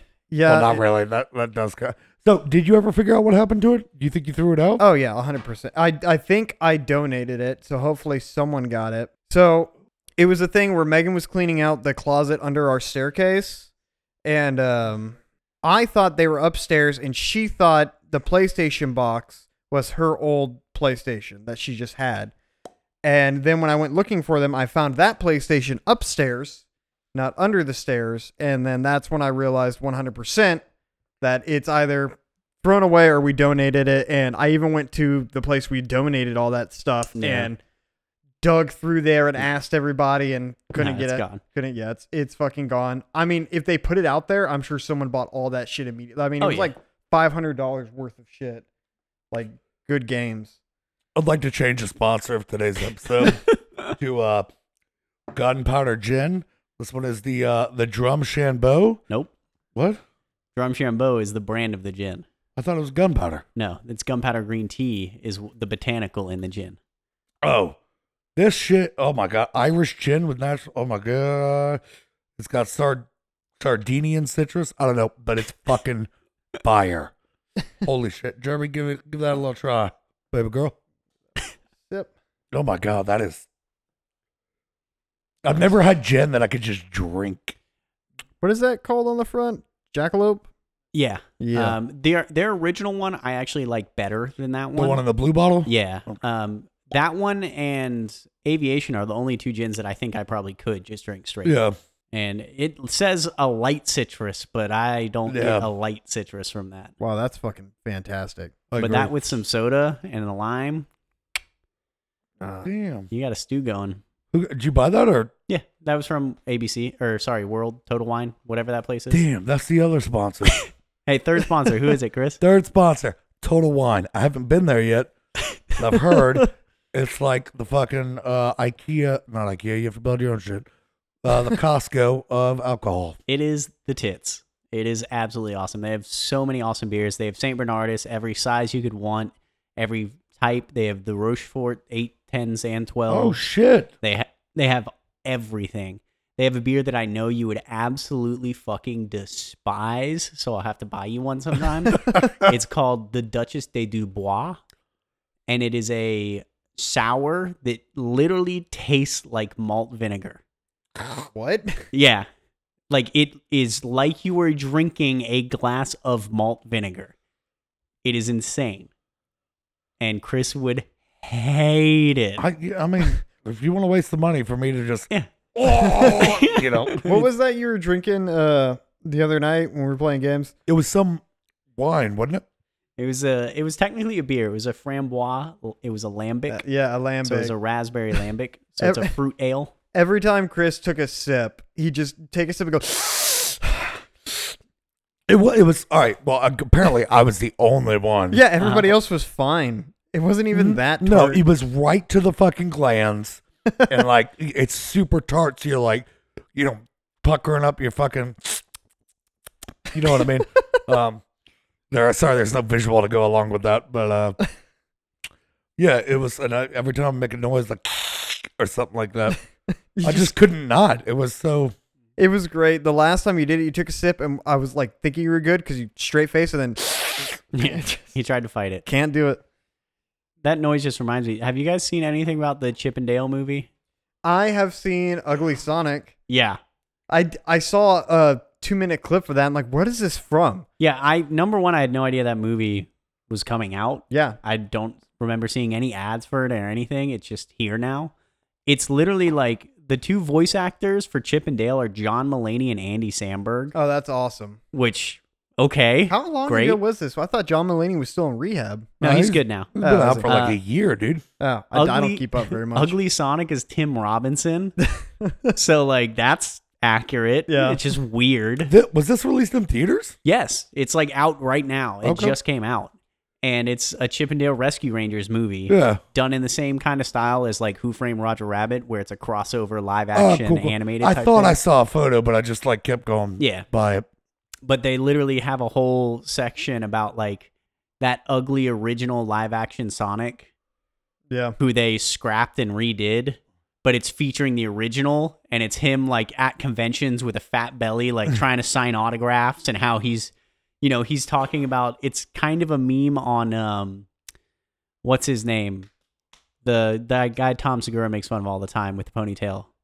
Yeah. well, not really. That that does. Ca- so, did you ever figure out what happened to it? Do you think you threw it out? Oh yeah, 100%. I I think I donated it, so hopefully someone got it. So, it was a thing where Megan was cleaning out the closet under our staircase and um I thought they were upstairs and she thought the PlayStation box was her old PlayStation that she just had. And then when I went looking for them, I found that PlayStation upstairs, not under the stairs, and then that's when I realized 100% that it's either thrown away or we donated it. And I even went to the place we donated all that stuff Yeah. and dug through there and asked everybody and couldn't Nah, get it's it. gone. Couldn't yeah, it's it's fucking gone. I mean, if they put it out there, I'm sure someone bought all that shit immediately. I mean, it Oh, was yeah. like five hundred dollars worth of shit. Like good games. I'd like to change the sponsor of today's episode to uh, Gunpowder Gin. This one is the uh, the Drum Shambo. Nope. What? Drum Shambo is the brand of the gin. I thought it was gunpowder. No, it's gunpowder green tea is w- the botanical in the gin. Oh, this shit. Oh my god, Irish gin with natural. Oh my god, it's got sard Sardinian citrus. I don't know, but it's fucking fire. Holy shit, Jeremy, give it give that a little try, baby girl. Yep. Oh my god, that is. I've never had gin that I could just drink. What is that called on the front? Jackalope? Yeah. Yeah. Um, their their original one I actually like better than that The Oh. one in the blue bottle? Yeah. Okay. Um, that one and aviation are the only two gins that I think I probably could just drink straight. Yeah. And it says a light citrus, but I don't get Yeah. a light citrus from that. wow, that's fucking fantastic. I but agree. that with some soda and a lime, Uh, Damn. you got a stew going. Who, did you buy that or? Yeah, that was from ABC or sorry, World Total Wine, whatever that place is. Damn, that's the other sponsor. Hey, third sponsor, who is it, Chris? Third sponsor, Total Wine. I haven't been there yet. I've heard it's like the fucking uh, IKEA, not IKEA. You have to build your own shit. Uh, the Costco of alcohol. It is the tits. It is absolutely awesome. They have so many awesome beers. They have St. Bernardus, every size you could want, every type. They have the Rochefort 8, 10s, and 12s. Oh shit! they, ha- they have everything. They have a beer that I know you would absolutely fucking despise, so I'll have to buy you one sometime. it's called the Duchess de Dubois, and it is a sour that literally tastes like malt vinegar. what? Yeah. Like it is like you were drinking a glass of malt vinegar. It is insane. And Chris would hate it. I, I mean, if you want to waste the money for me to just, Yeah. oh, you know, What was that you were drinking uh, the other night when we were playing games? it was some wine, wasn't it? It was a it was technically a beer. It was a framboise. It was a lambic. Uh, yeah, a lambic. so it was a raspberry lambic. So it's a Every- fruit ale. Every time Chris took a sip, he just take a sip and go. It was. It was all right. Well, uh, apparently, I was the only one. Yeah, everybody else was fine. It wasn't Mm, even that. Tart. No, it was right to the fucking glands, and like it's super tart. So you're like, you know, puckering up your fucking. You know what I mean? um, there. are- Sorry, there's no visual to go along with that, but uh, yeah, it was. And I, every time I make a noise like or something like that, You I just couldn't not. It was so. It was great. The last time you did it, you took a sip, and I was like thinking you were good because you straight face, and then Yeah. he tried to fight it. can't do it. That noise just reminds me. Have you guys seen anything about the Chip and Dale movie? I have seen Ugly Sonic. Yeah. I I saw a two minute clip for that. I'm like, what is this from? Yeah, I number one, I had no idea that movie was coming out. Yeah, I don't remember seeing any ads for it or anything. It's just here now. It's literally like the two voice actors for Chip and Dale are John Mulaney and Andy Samberg, Oh, that's awesome. which okay. How long Great. ago was this? Well, I thought John Mulaney was still in rehab. No, he's good now. It's Oh, been is out it? for like Uh, a year, dude. Oh, I, I Ugly- don't keep up very much. Ugly Sonic is Tim Robinson. so like that's accurate. Yeah. It's just weird. Th- was this released in theaters? Yes, it's like out right now. It Okay. just came out. And it's a Chip and Dale Rescue Rangers movie. Yeah. Done in the same kind of style as like Who Framed Roger Rabbit, where it's a crossover live Oh, action cool, cool. animated. I type thought thing. I saw a photo, but I just like kept going. Yeah. By it. but they literally have a whole section about like that ugly original live action Sonic yeah. who they scrapped and redid, but it's featuring the original and it's him like at conventions with a fat belly, like trying to sign autographs and how he's, you know, he's talking about it's kind of a meme on, um, what's his name? The that guy Tom Segura makes fun of all the time with the ponytail.